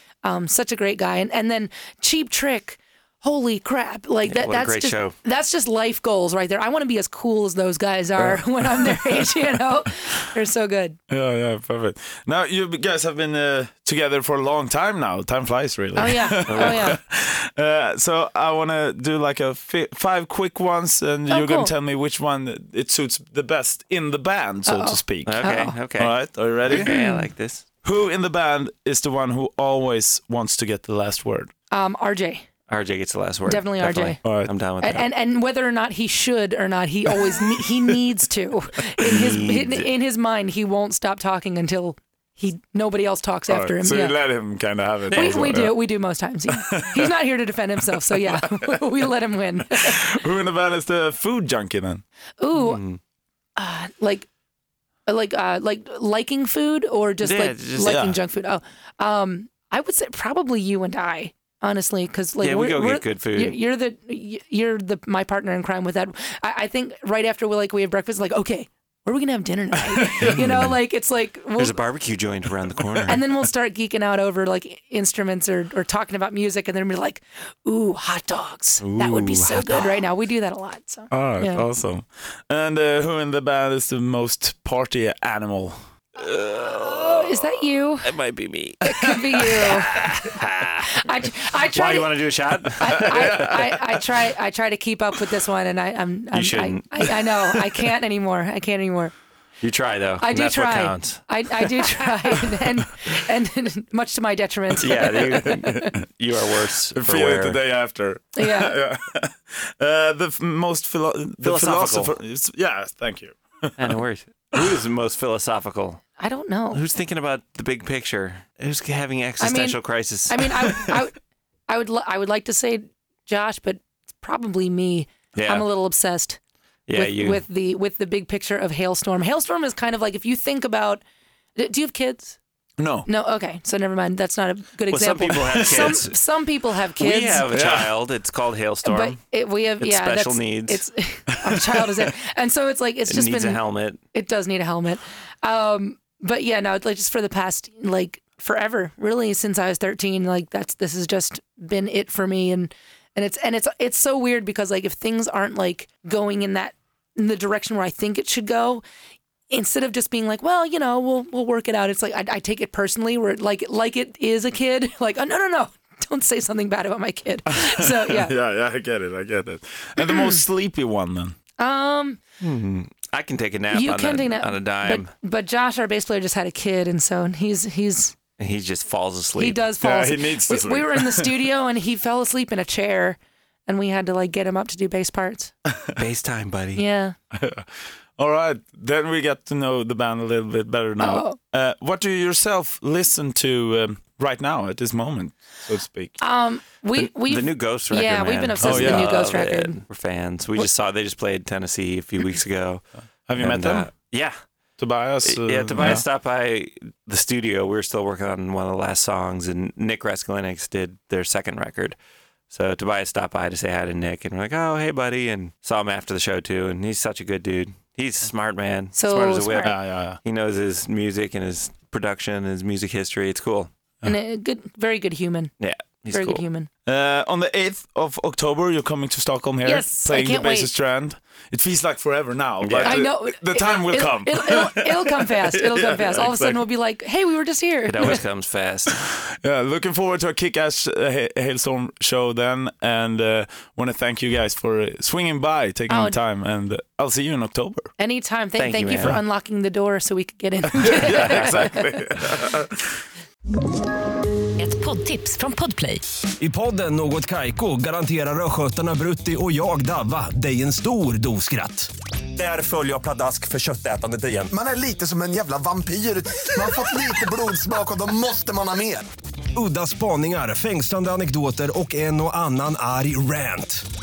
um, such a great guy. And and then Cheap Trick, holy crap! Like that what a that's great just show. that's just life goals right there. I want to be as cool as those guys are when I'm their age. You know, they're so good. Yeah, yeah, perfect. Now, you guys have been uh, together for a long time now. Time flies, really. Oh yeah, oh yeah. Uh, so I want to do like a fi- five quick ones, and Oh, you're gonna cool. tell me which one it suits the best in the band, so to speak. Okay, okay. All right, are you ready? Okay, I like this. Who in the band is the one who always wants to get the last word? Um, RJ. RJ gets the last word. Definitely RJ. All right. I'm down with and, that. and and whether or not he should or not, he always ne- he needs to. In his in, in his mind, he won't stop talking until he nobody else talks after him. So yeah. you let him kind of have it. we, also, we yeah. do we do most times. Yeah. He's not here to defend himself, so yeah, we let him win. Who in the band is the food junkie then? Ooh, Mm-hmm. uh, like like uh, like liking food or just Yeah, like just- liking yeah. junk food. Oh, um, I would say probably you and I. Honestly, because like Yeah, we we're- go get we're- good food. You're, you're the you're the my partner in crime with that. I, I think right after we like we have breakfast, like okay, where are we gonna have dinner tonight? you know, like it's like we'll, There's a barbecue joint around the corner. and then we'll start geeking out over like instruments or, or talking about music, and then we're like, ooh, hot dogs. that would be Ooh, so good right now. We do that a lot. So All right, Yeah. awesome. And uh, who in the band is the most party animal? Oh. is that you? it might be me. Could be you. I, I Why try. do you To, want to do a shot? I, I, I, I try. I try to keep up with this one, and I, I'm. I'm shouldn't. I, I, I know. I can't anymore. I can't anymore. you try though. I and do that's try. what counts. I, I do try, and, and and much to my detriment. Yeah, you, you are worse for Feel it wear. the day after. Yeah. yeah. Uh, the f- most philo- the Philosophical. philosopher. it's- Yeah, thank you. Yeah, no worries. Who's the most philosophical? I don't know. Who's thinking about the big picture? Who's having existential crisis? I mean, I I, I would li- I would like to say Josh, but it's probably me. Yeah. I'm a little obsessed. yeah, with, you. with the with the big picture of hailstorm. Hailstorm is kind of like if you think about. Do you have kids? No. No, okay. So never mind. That's not a good well, some example. people have Some- kids. Some, people have kids. we have a Yeah. child. It's called hailstorm. but it, we have It's yeah. special that's, needs. It's our child is it, and so it's like it's it just needs been. a helmet. It does need a helmet. Um, but yeah, no, it's like just for the past like forever, really since I was thirteen. Like that's this has just been it for me, and and it's and it's it's so weird because like if things aren't like going in that in the direction where I think it should go. Instead of just being like, well, you know, we'll we'll work it out. It's like I, I take it personally, where it, like like it is a kid. Like, oh no no no, don't say something bad about my kid. So yeah, Yeah, yeah, I get it. I get it. And the most sleepy one then? um, I can take a nap. you on can a, take that on a dime. But, but Josh, our bass player, just had a kid, and so he's he's and he just falls asleep. He does fall Yeah, he asleep. needs to we, sleep. we were in the studio and he fell asleep in a chair and we had to like get him up to do bass parts. Base time, buddy. Yeah. All right, then we get to know the band a little bit better now. Oh. Uh, what do you yourself listen to um, right now at this moment, so to speak? Um we The, we the new Ghost record. Yeah, we've man. been obsessed Oh, with the yeah. new Ghost Love it. record. We're fans. We just saw they just played Tennessee a few weeks ago. have you And, met them? uh, yeah, Tobias? uh, yeah. Tobias stopped by the studio. We were still working on one of the last songs, and Nick Raskulinix did their second record. So Tobias stopped by to say hi to Nick, and we're like, "Oh, hey, buddy," and saw him after the show too. And he's such a good dude. He's a smart man, So smart as a whip. smart. Yeah, yeah, yeah. He knows his music and his production and his music history. It's cool. and a good very good human. Yeah, He's Very cool. good human. Uh, on the 8th of October, you're coming to Stockholm here, Yes, I playing can't the wait. Basis Strand. It feels like forever now, but I the- know. the time will It'll- come. It'll, it'll, it'll come fast. It'll come fast. All of a sudden, exactly. we'll be like, "Hey, we were just here." It always comes fast. Yeah, looking forward to a kick-ass uh, Ha- hailstorm show then, and uh, want to thank you guys for uh, swinging by, taking Oh, the time, and uh, I'll see you in October. Anytime. Thank, Thank thank, you, you, for man. unlocking the door so we could get in. Ett poddtips från Podplay. I podden Något Kaiko garanterar östgötarna Brutti och jag, Davva, dig en stor dos skratt. Där följer jag pladask för köttätandet igen. Man är lite som en jävla vampyr. Man har fått lite blodsmak och då måste man ha mer. Udda spaningar, fängslande anekdoter och en och annan arg rant.